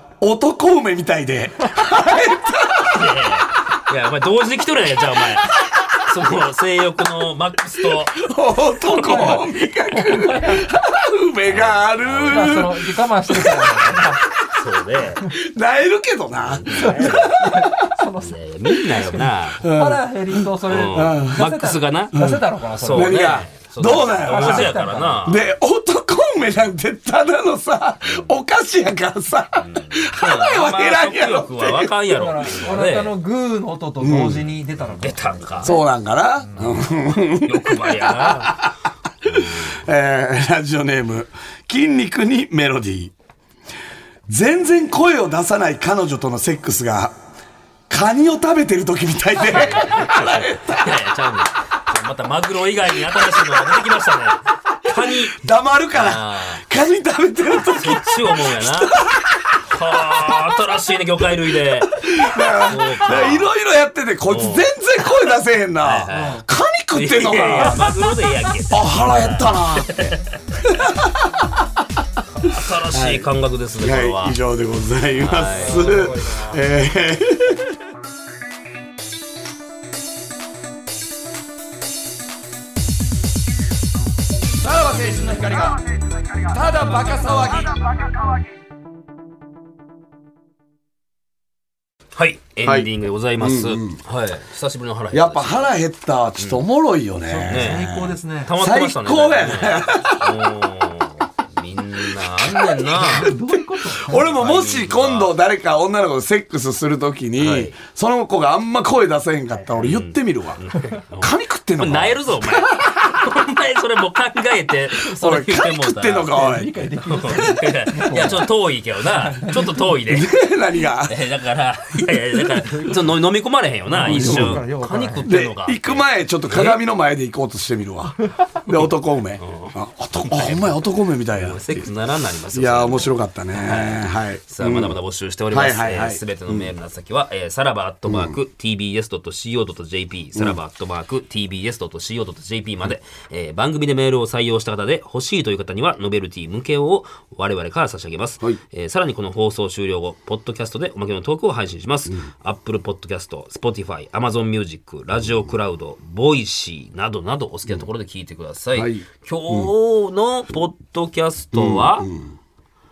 男梅みたいで、いや、お前同時で来とるやん、じゃあお前。その性欲のマックスと。男梅が来る。 梅があまあそのる。我慢してるからそうで。なえるけどな。いやいや見んなよな。腹減りとそれうん出せマたックスがな。出せたのかなそそれう何ねが。どうだよ同時やからな。で、男梅なんてただのさ、お菓子やからさ、腹は減らんやろって食欲はわいう。かんやだろからっていうおのはね腹のグーの音と同時に出たのか出たんか。そうなんかな、うん欲張りやな。えーラジオネーム、筋肉にメロディー。全然声を出さない彼女とのセックスが、カニを食べてる時みたい で。いやいや、ちゃうねんそうまたマグロ以外に新しいのが出てきましたね。カニ、黙るからあ、カニ食べてる時。そっちを思うやな。はあ、新しいね、魚介類で。そうだからかいろいろやってて、こいつ全然声出せへ んな。カニ食ってんのかいやいやなマグロでええやんけ。あ、腹減ったなって。新しい感覚ですね、これは。はい、以上でございます。えーはい、エンディングでございます。ははいい、うんうん久しぶりの腹減やっでぱす腹減ったはちょっとおもろいよね。ね最高ですね溜まってましたね。最高だよねうんみんなあんねんな。どういうこと俺ももし今度誰か女の子とセックスするときに、はいその子があんま声出せへんかったら俺言ってみるわ。カニ食ってんのかなえるぞ、お前。 お前、それもう考えて、そおれいカニ食ってんのかおい。 いや、ちょっと遠いけどな。ちょっと遠いで。 何がえ だから、いやいや、だから、ちょっと飲み飲み込まれへんよな、一瞬よう。わかカらんニ食ってんでのか。行く前ちょっと鏡の前で行こうとしてみ るわ。で男梅。あ男あほんまや男梅みたいや。セックスならんなりますいよ。やーそれ面白かったね。はい。さあ、まだまだ募集しております。すはべ、いはいはいてのメールの先は、えーさらばアットマーク tbs.co.jp、さらばアットマーク tbs.co.jp まで、えー番組でメールを採用した方で欲しいという方には、ノベルティ向けを我々から差し上げます、はいえーさらにこの放送終了後、ポッドキャストでおまけのトークを配信します。アップルポッドキャスト、Spotify、Amazon Music、ラジオクラウド、ボイシーなどなどお好きなところで聞いてください。はい今日のポッドキャストは、